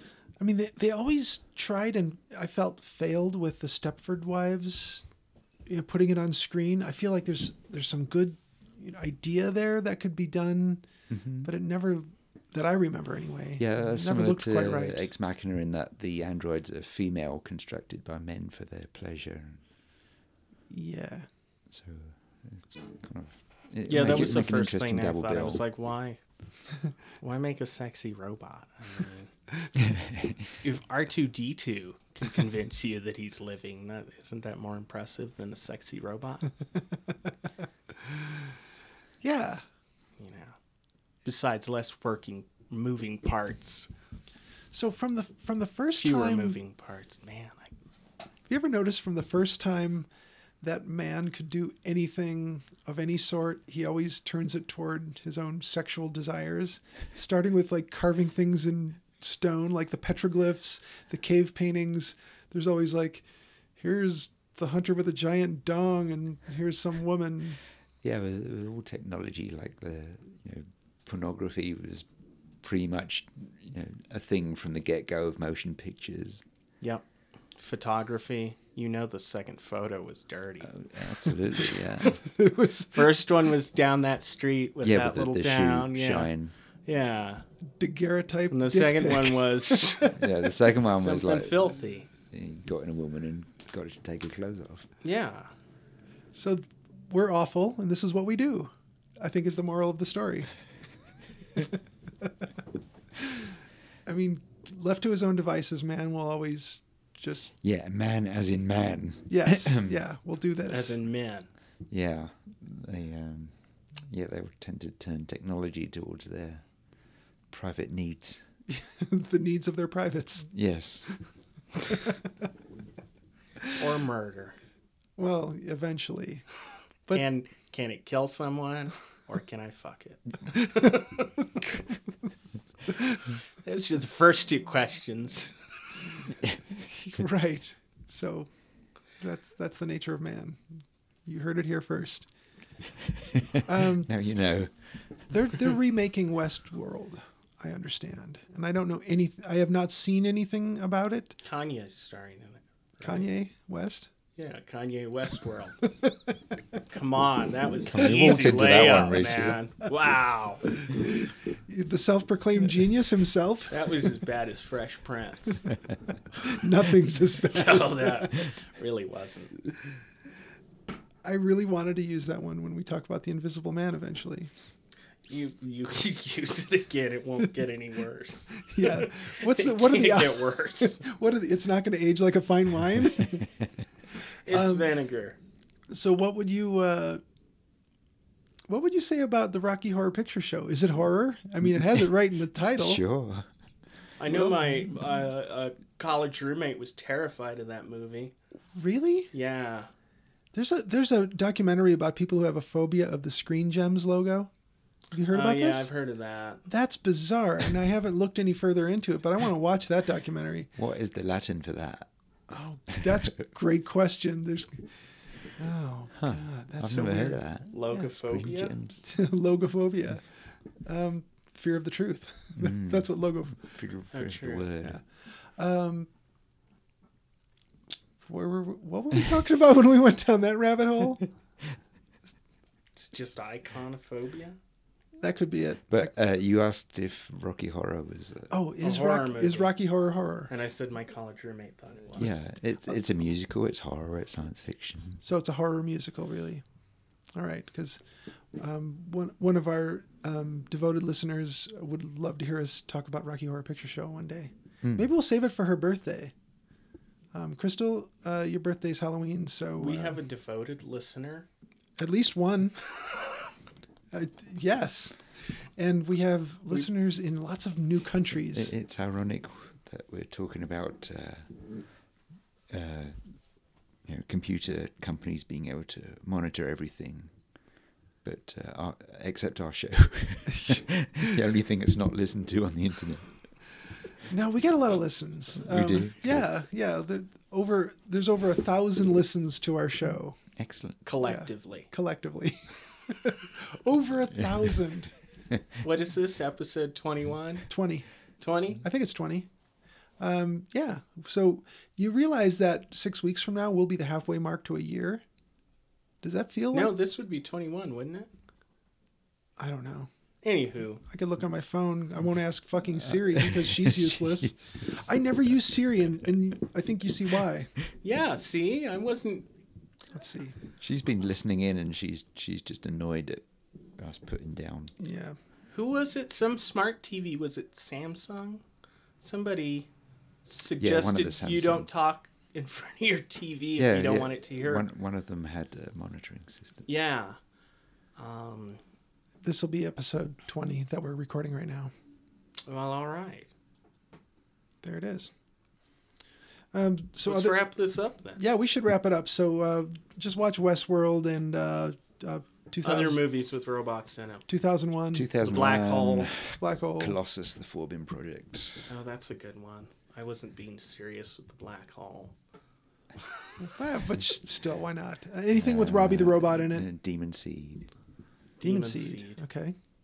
I mean, they, they always tried and I felt failed with the Stepford Wives, you know, putting it on screen. I feel like there's there's some good you know, idea there that could be done, but it never that I remember anyway. Mm-hmm. Yeah, it that's never Uh, similar looked to quite right. Ex Machina in that the androids are female, constructed by men for their pleasure. and yeah, So it's kind of it Yeah, make that it- was the make an first thing interesting I double thought. I was bill. like, why, why make a sexy robot? I mean, if R two D two can convince you that he's living, that, isn't that more impressive than a sexy robot? yeah. You know, besides less working, moving parts, So from the from the first fewer time, moving parts. Man, I, Have you ever noticed from the first time that man could do anything of any sort, he always turns it toward his own sexual desires, starting with like carving things in stone, like the petroglyphs, the cave paintings. There's always like, here's the hunter with a giant dong, and here's some woman. yeah, with, with all technology like the you know pornography was pretty much you know a thing from the get go of motion pictures. yep. Photography. You know, the second photo was dirty. Oh, Absolutely, yeah, It was First one was down that street with yeah, that with the, little the down. shoe yeah. shine. Yeah. daguerreotype. And the dick second pic. one was Yeah, the second one was something like filthy. he got in a woman and got her to take her clothes off. Yeah. So we're awful, and this is what we do. I think is the moral of the story. I mean, left to his own devices, man will always just Yeah, man, as in man. yes, yeah, we'll do this. As in men. Yeah, they um, yeah they would tend to turn technology towards their private needs. the needs of their privates. Yes, Or murder. Well, eventually, But- and can it kill someone or can I fuck it? Those are the first two questions. right. So that's that's the nature of man. You heard it here first. Um, now you know. They're they're remaking Westworld. I understand, and I don't know any. I have not seen anything about it. Kanye's starring in it. Kanye West. Yeah, Kanye Westworld. Come on, that was on, you walked easy into that layup, one, Richie. man. Wow, the self-proclaimed genius himself that was as bad as Fresh Prince. nothing's as bad Oh, that really wasn't. i really wanted to use that one when we talk about the invisible man eventually You you use it again. It won't get any worse. Yeah. What's the what are It the can't odds? get worse. What are the, it's not going to age like a fine wine. It's vinegar. so what would you uh what would you say about the Rocky Horror Picture Show? Is it horror? I mean, it has it right in the title. Sure. I know my uh, uh, college roommate was terrified of that movie. Really? Yeah. There's a there's a documentary about people who have a phobia of the Screen Gems logo. Have you heard Oh about yeah, this? I've heard of that. That's bizarre, and I haven't looked any further into it. But I want to watch that documentary. What is the Latin for that? Oh, That's a great question. There's oh god, that's I've so never weird. heard of that. Green Logophobia. gems. Logophobia, um, fear of the truth. Mm. that's what logo. Figure- figure sure. the word. Where were we- what were we talking about when we went down that rabbit hole? It's just iconophobia. That could be it. But uh, you asked if Rocky Horror was. uh, A, Oh, is horror Rock, movie. is Rocky Horror horror? And I said my college roommate thought it was. yeah, it's it's a musical. It's horror. It's science fiction. So it's a horror musical, really. All right, because um, one one of our um, devoted listeners would love to hear us talk about Rocky Horror Picture Show one day. Hmm. Maybe we'll save it for her birthday. Um, Crystal, uh, your birthday's Halloween, so We uh, have a devoted listener. at least one. uh, yes, and we have listeners in lots of new countries. It, it's ironic that we're talking about uh, uh, you know, computer companies being able to monitor everything, but uh, our, except our show, the only thing that's not listened to on the internet. No, we get a lot of listens. Um, We do? Yeah, yeah. The, over there's over a thousand listens to our show. Excellent. Collectively, collectively. Over a thousand. what is this episode 21? 20. 20? I think it's 20. Um, yeah. So you realize that six weeks from now, we'll be the halfway mark to a year. Does that feel No, like? this would be 21, wouldn't it? I don't know. Anywho, I could look on my phone. I won't ask fucking Siri because she's useless. I never use Siri, and, and I think you see why. yeah. See, I wasn't. Let's see. She's been listening in, and she's she's just annoyed at us putting down. Yeah. Who was it? Some smart TV? Was it Samsung? Somebody Yeah, one of the suggested you don't Samsungs. talk in front of your TV if you don't want it to hear. One, one of them had a monitoring system. Yeah. Um, This will be episode 20 that we're recording right now. well, all right. There it is. Um, so Let's other- wrap this up then. Yeah, we should wrap it up. So uh, just watch Westworld and uh, uh, 2000, Other movies with robots in them. 2001, Two The thousand Black Hole. Black Hole. Colossus, the Forbin project. Oh, that's a good one. I wasn't being serious with the black hole. Ah, but sh- still, why not? Uh, anything with Robbie the Robot in it. Uh, Demon Seed. Demon, Demon Seed. Seed. Okay,